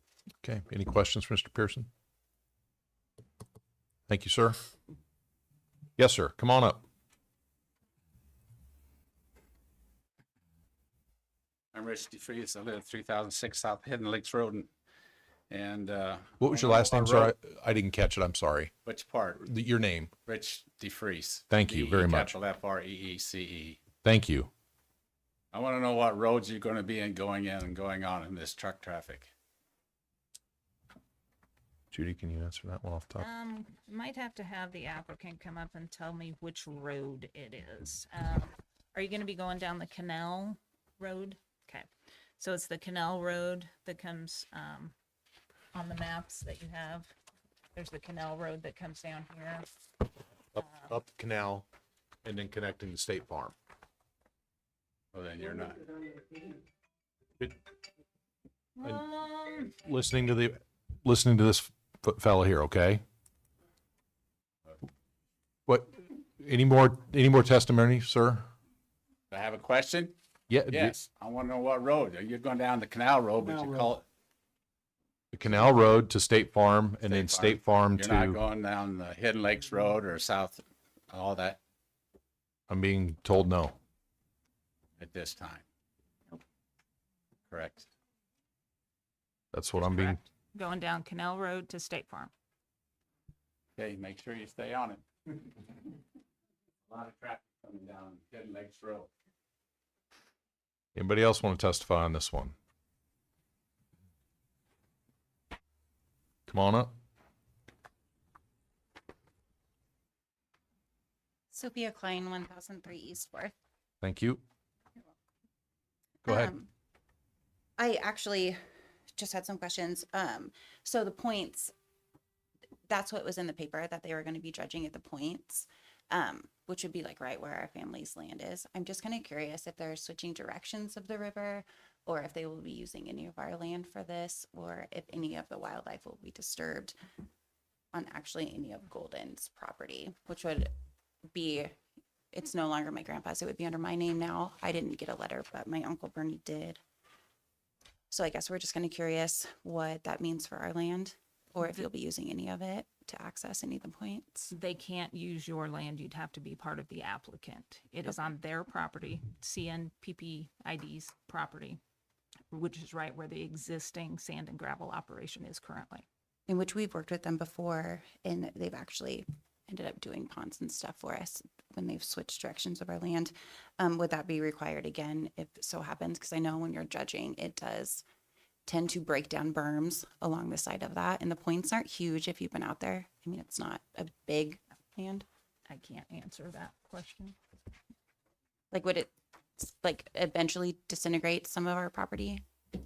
Okay, any questions for Mr. Pearson? Thank you, sir. Yes, sir, come on up. I'm Rich DeFreeze. I live at 3006 South Hidden Lakes Road. and- And uh, What was your last name, sir? I I didn't catch it, I'm sorry. which part? The- Your name, Rich DeFreeze. Thank you very much. Capital F R E E C E. thank you. I want to know what roads you're going to be in going in and going on in this truck traffic. Judy, can you answer that one off the top? Um, might have to have the applicant come up and tell me which road it is. Um, are you gonna be going down the canal road? Okay, so it's the canal road that comes, um, on the maps that you have. There's the canal road that comes down here. Up, up the canal and then connecting the state farm. Well, then you're not. And- Um, Listening to the, listening to this f- fella here, okay? What, any more, any more testimony, sir? I have a question. Yeah, the Yes. I want to know what road. Are you going down the canal road, but you call the canal road to state farm and then State state farm it, you're not to, going down the Hidden Lakes Road or South, all that I'm being told no. at this time. Correct. That's what I'm being, correct. going down canal road to State Farm. Okay, make sure you stay on it. A lot of traffic coming down Hidden Lakes Road. anybody else want to testify on this one? Come on up. Sophia Klein, one thousand three East Fourth. Thank you. Go ahead. Um, I actually just had some questions. Um, so the points, that's what was in the paper that they were gonna be judging at the points, um, which would be like right where our family's land is. I'm just kind of curious if they're switching directions of the river or if they will be using any of our land for this, or if any of the wildlife will be disturbed on actually any of Golden's property, which would be it's no longer my grandpa's. It would be under my name now. I didn't get a letter, but my uncle Bernie did. So I guess we're just kind of curious what that means for our land or if you'll be using any of it to access any of the points. They can't use your land. You'd have to be part of the applicant. It is on their property, CNPP ID's property, which is right where the existing sand and gravel operation is currently. In which we've worked with them before and they've actually ended up doing ponds and stuff for us when they've switched directions of our land. Um, would that be required again if so happens? Because I know when you're judging, it does tend to break down berms along the side of that. And the points aren't huge if you've been out there. I mean, it's not a big land. I can't answer that question. Like, would it like eventually disintegrate some of our property